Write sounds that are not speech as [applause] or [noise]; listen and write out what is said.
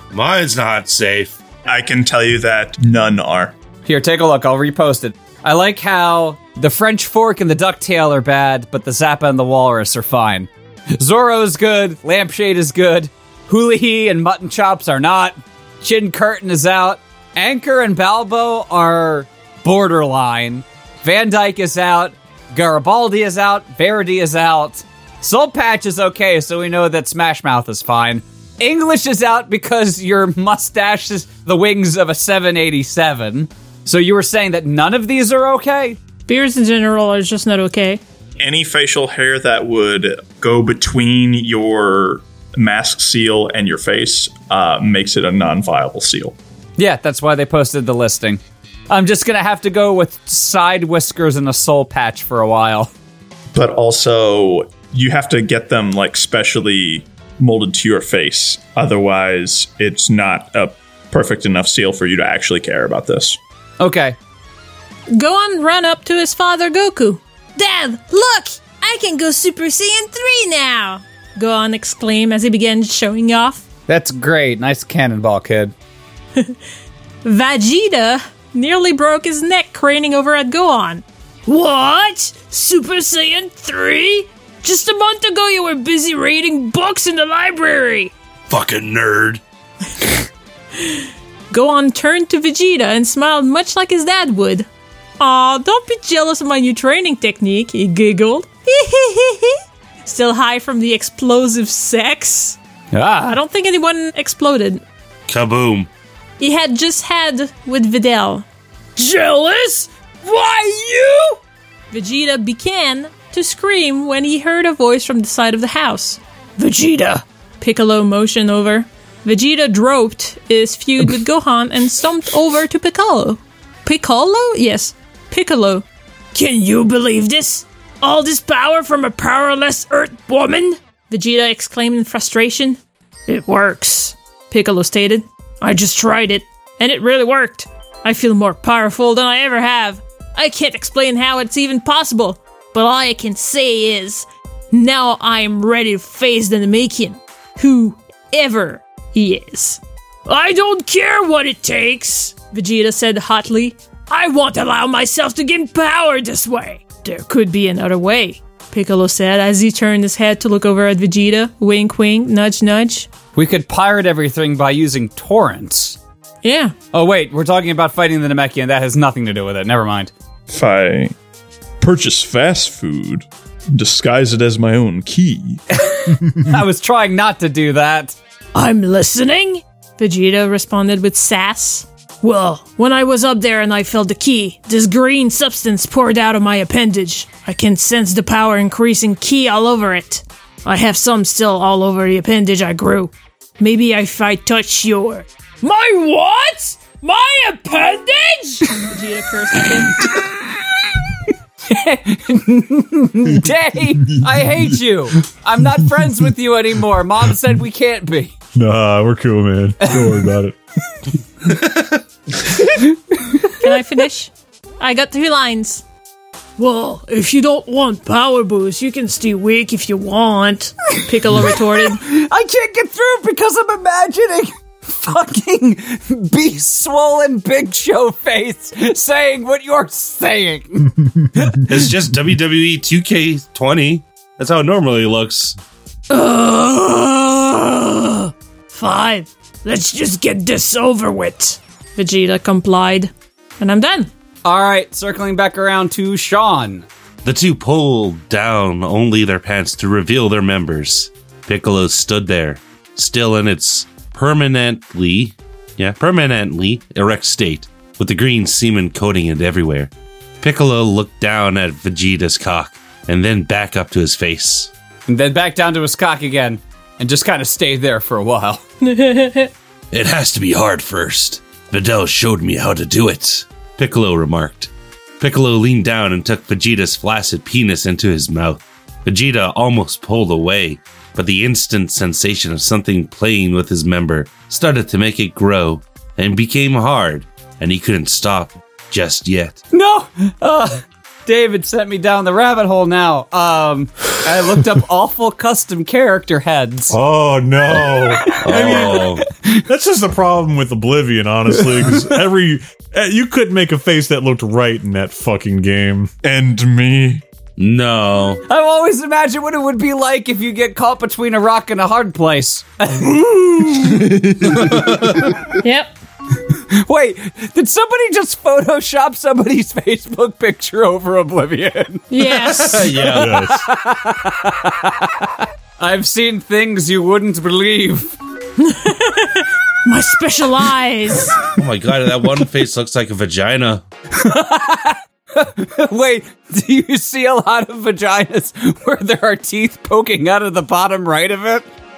Mine's not safe. I can tell you that none are. Here, take a look. I'll repost it. I like how the French fork and the ducktail are bad, but the Zappa and the walrus are fine. Zorro's good. Lampshade is good. Hulahi and mutton chops are not. Chin curtain is out. Anchor and Balbo are borderline. Van Dyke is out. Garibaldi is out. Verity is out. Soul Patch is okay, so we know that Smash Mouth is fine. English is out because your mustache is the wings of a 787. So you were saying that none of these are okay? Beards in general are just not okay. Any facial hair that would go between your mask seal and your face uh, makes it a non viable seal. Yeah, that's why they posted the listing. I'm just gonna have to go with side whiskers and a soul patch for a while. [laughs] But also, you have to get them like specially molded to your face. Otherwise, it's not a perfect enough seal for you to actually care about this. Okay. Gohan ran up to his father Goku. Dad, look! I can go Super Saiyan 3 now! Gohan exclaimed as he began showing off. That's great. Nice cannonball, kid. Vegeta nearly broke his neck craning over at Gohan. What? Super Saiyan 3? Just a month ago you were busy reading books in the library! Fucking nerd. Gohan turned to Vegeta and smiled much like his dad would. Aw, don't be jealous of my new training technique, he giggled. [laughs] Still high from the explosive sex. I Ah, don't think anyone exploded. Kaboom. He had just had with Videl. Jealous? Why you? Vegeta began to scream when he heard a voice from the side of the house. Vegeta! Piccolo motioned over. Vegeta dropped his feud with Gohan and stomped over to Piccolo. Piccolo? Yes, Piccolo. Can you believe this? All this power from a powerless Earth woman? Vegeta exclaimed in frustration. It works, Piccolo stated. I just tried it, and it really worked. I feel more powerful than I ever have. I can't explain how it's even possible, but all I can say is now I am ready to face the Namekian, whoever he is. I don't care what it takes, Vegeta said hotly. I won't allow myself to gain power this way. There could be another way, Piccolo said as he turned his head to look over at Vegeta. Wink, wink, nudge, nudge. we could pirate everything by using torrents. Yeah, Oh wait, we're talking about fighting the Namekian. That has nothing to do with it. Never mind. [laughs] If I purchase fast food, disguise it as my own key, I was trying not to do that. I'm listening, Vegeta responded with sass. Well, when I was up there and I felt the key, this green substance poured out of my appendage. I can sense the power increasing key all over it. I have some still all over the appendage I grew. Maybe if I touch your. My what? My appendage? Vegeta cursed at him. Day, I hate you. I'm not friends with you anymore. Mom said we can't be. Nah, we're cool, man. Don't worry [laughs] about it. Can I finish? I got three lines. Well, if you don't want power boost, you can stay weak if you want. Piccolo retorted. I can't get through because I'm imagining [laughs] fucking beast swollen big show face saying what you're saying. It's just [laughs] E WWE 2K20. That's how it normally looks. Ugh. Fine, let's just get this over with. Vegeta complied, and I'm done. All right, circling back around to Sean. The two pulled down only their pants to reveal their members. Piccolo stood there, still in its permanently, yeah, permanently erect state, with the green semen coating it everywhere. Piccolo looked down at Vegeta's cock and then back up to his face. And then back down to his cock again and just kind of stayed there for a while. [laughs] It has to be hard first. Videl showed me how to do it, Piccolo remarked. Piccolo leaned down and took Vegeta's flaccid penis into his mouth. Vegeta almost pulled away, but the instant sensation of something playing with his member started to make it grow and became hard, and he couldn't stop just yet. No! Uh, David sent me down the rabbit hole now. Um, I looked up awful custom character heads. Oh [laughs] no. Oh, That's just the problem with Oblivion, honestly. [laughs] 'cause every eh, you couldn't make a face that looked right in that fucking game. and me. no. I've always imagined what it would be like if you get caught between a rock and a hard place. Yep. Wait, did somebody just Photoshop somebody's [laughs] Facebook picture over Oblivion? [laughs] [laughs] Yes. Yes. I've seen things you wouldn't believe. [laughs] My special eyes. Oh my god, that one face looks like a vagina. Wait, do you see a lot of vaginas [laughs] where there are teeth poking out of the bottom right of it?